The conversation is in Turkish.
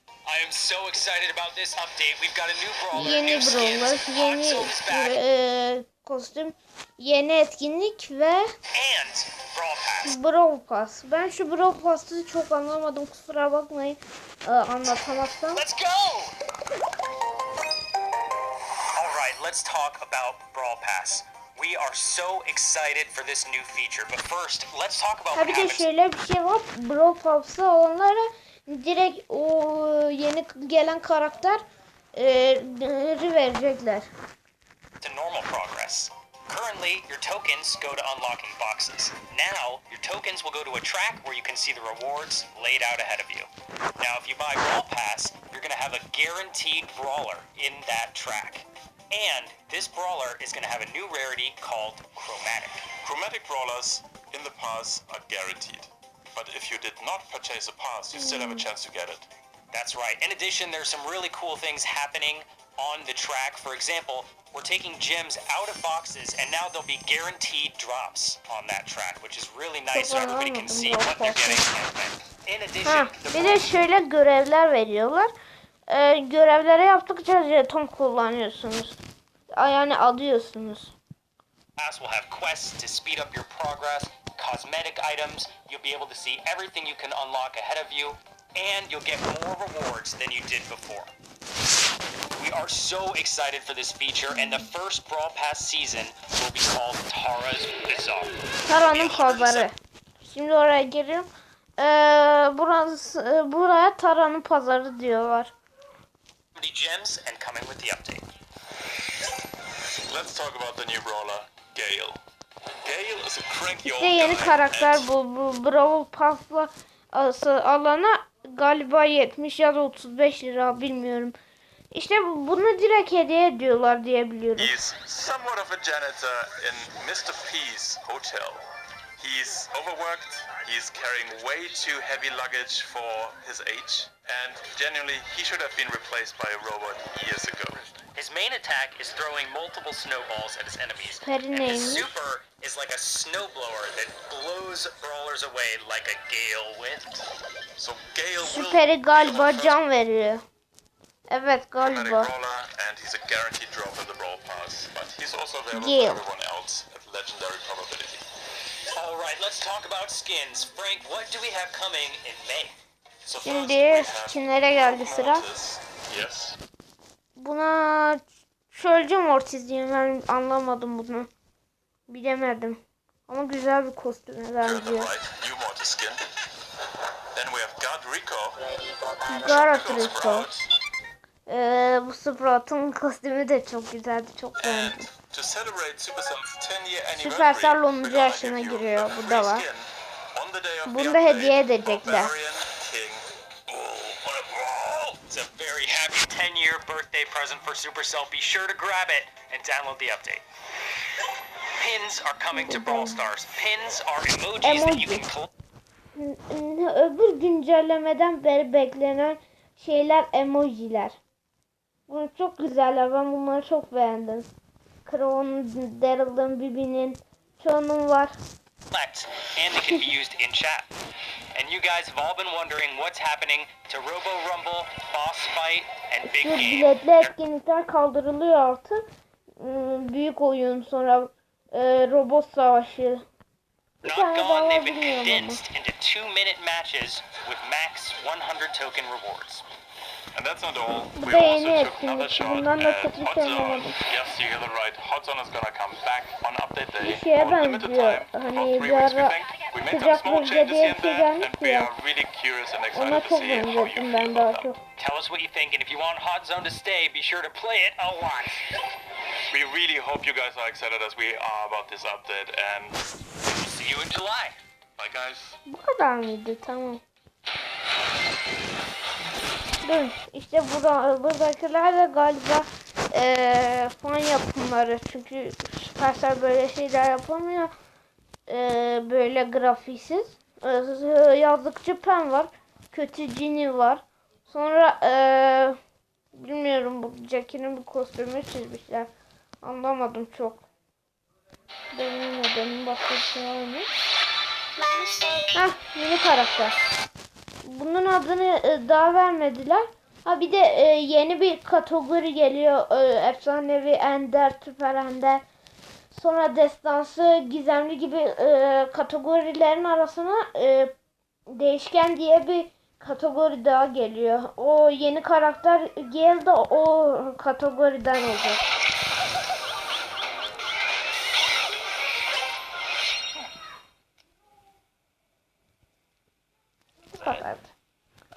I am so excited about this update. We've got a new brawler, Yeni brawler, yeni e, kostüm, yeni etkinlik ve Brawl Pass. Ben şu Brawl Pass'ı çok anlamadım kusura bakmayın e, anlatamazsam. Let's go! All right, let's talk about Brawl Pass. We are so excited for this new feature, but first, let's talk about Ha bir de şöyle bir şey var. Brawl Pass'ı olanlara direkt o yeni gelen karakter e, verecekler. to normal progress. Currently, your tokens go to unlocking boxes. Now, your tokens will go to a track where you can see the rewards laid out ahead of you. Now, if you buy Brawl Pass, you're going to have a guaranteed brawler in that track. And this brawler is going to have a new rarity called Chromatic. Chromatic brawlers in the pass are guaranteed. But if you did not purchase a pass, you still have a chance to get it. That's right. In addition, there's some really cool things happening on the track. For example, we're taking gems out of boxes, and now there'll be guaranteed drops on that track, which is really nice so everybody can see what they're getting. and when. In addition, Ha, the bir de şöyle görevler veriyorlar. Ee, görevleri yaptıkça jeton kullanıyorsunuz. Yani alıyorsunuz. Will have quests to speed up your progress, cosmetic items, you'll be able to see everything you can unlock ahead of you, and you'll get more rewards than you did before. We are so excited for this feature, and the first Brawl Pass season will be called Tara's Bazaar. Tara'nın pazarı. Şimdi oraya giriyorum. Ee, burası, e, buraya Tara'nın pazarı diyorlar. 70 gems and coming with the update. Let's talk about the new brawler, Gale. Gale is a cranky old yeni guy karakter and bu, bu Brawl Pass'la ası- alana galiba 70 ya da 35 lira bilmiyorum. İşte bu- bunu direkt hediye ediyorlar diye biliyorum. Somewhat of a janitor in Mr. P's hotel. He's overworked, he's carrying way too heavy luggage for his age, and genuinely, he should have been replaced by a robot years ago. His main attack is throwing multiple snowballs at his enemies. And his super is like a snowblower that blows brawlers away like a gale wind. So Gale will Süperi be galiba can veriyor. Evet chromatic galiba. brawler, and he's a guaranteed drop in the brawl pass, but he's also available let's talk about skins. Frank, what do we have coming in May? So first Şimdi we have skinlere geldi sıra. Yes. Buna çölcü mortis diyeyim ben anlamadım bunu. Bilemedim. Ama güzel bir kostüme benziyor. right, new Mortis skin. Then we have God Rico. Garot Rico. Ee, bu Sprout'un kostümü de çok güzeldi. Çok And beğendim. To celebrate Supercell's 10 year anniversary, Supercell we're 10. gonna yaşına giriyor, bu da var. Bunu da hediye edecekler. Barbarian King Bull. What a brawl! It's a very happy 10 year birthday present for Supercell. Be sure to grab it and download the update. Pins are coming to Brawl Stars. Pins are emojis that you can n- Öbür güncellemeden beri beklenen şeyler emojiler. Bunu çok güzeller. Ben bunları çok beğendim. Crow'un, Daryl'ın, Bibi'nin çoğunun var. and they can be used in chat. And you guys have all been wondering what's happening to Robo Rumble, Boss Fight, and Big Game. biletli etkinlikler kaldırılıyor artık. Hmm, Büyük oyun sonra e, robot savaşı. Not gone, they've been condensed into two minute matches with max 100 token rewards. Bu We da also yeni took another etkinlik. shot Bundan da at kötü update day Bir şeye benziyor. Hani bir ara sıcak changes diye here bir and şey gelmişti we ya. are really curious and Ona excited to çok see how you benzettim ben daha çok. Tell us what you think, and if you want Hot Zone to stay, be sure to play it a lot. We really hope you guys are excited as we are about this update, and See you in July. bye guys. Bu kadar mıydı? Tamam. Dur işte burada, buradakiler de galiba eee fan yapımları. Çünkü Supercell böyle şeyler yapamıyor. Eee, böyle grafiksiz. Eee, yazdıkçı pen var. Kötü cini var. Sonra eee bilmiyorum bu Jackie'nin bir kostümü çizmişler. Anlamadım çok. Benim nedenim başka bir şey mı? Hah yeni karakter. Bunun adını e, daha vermediler. Ha bir de e, yeni bir kategori geliyor. E, efsanevi ender, süper ender. Sonra destansı, gizemli gibi e, kategorilerin arasına e, değişken diye bir kategori daha geliyor. O yeni karakter Gale de o kategoriden olacak. Kadardı.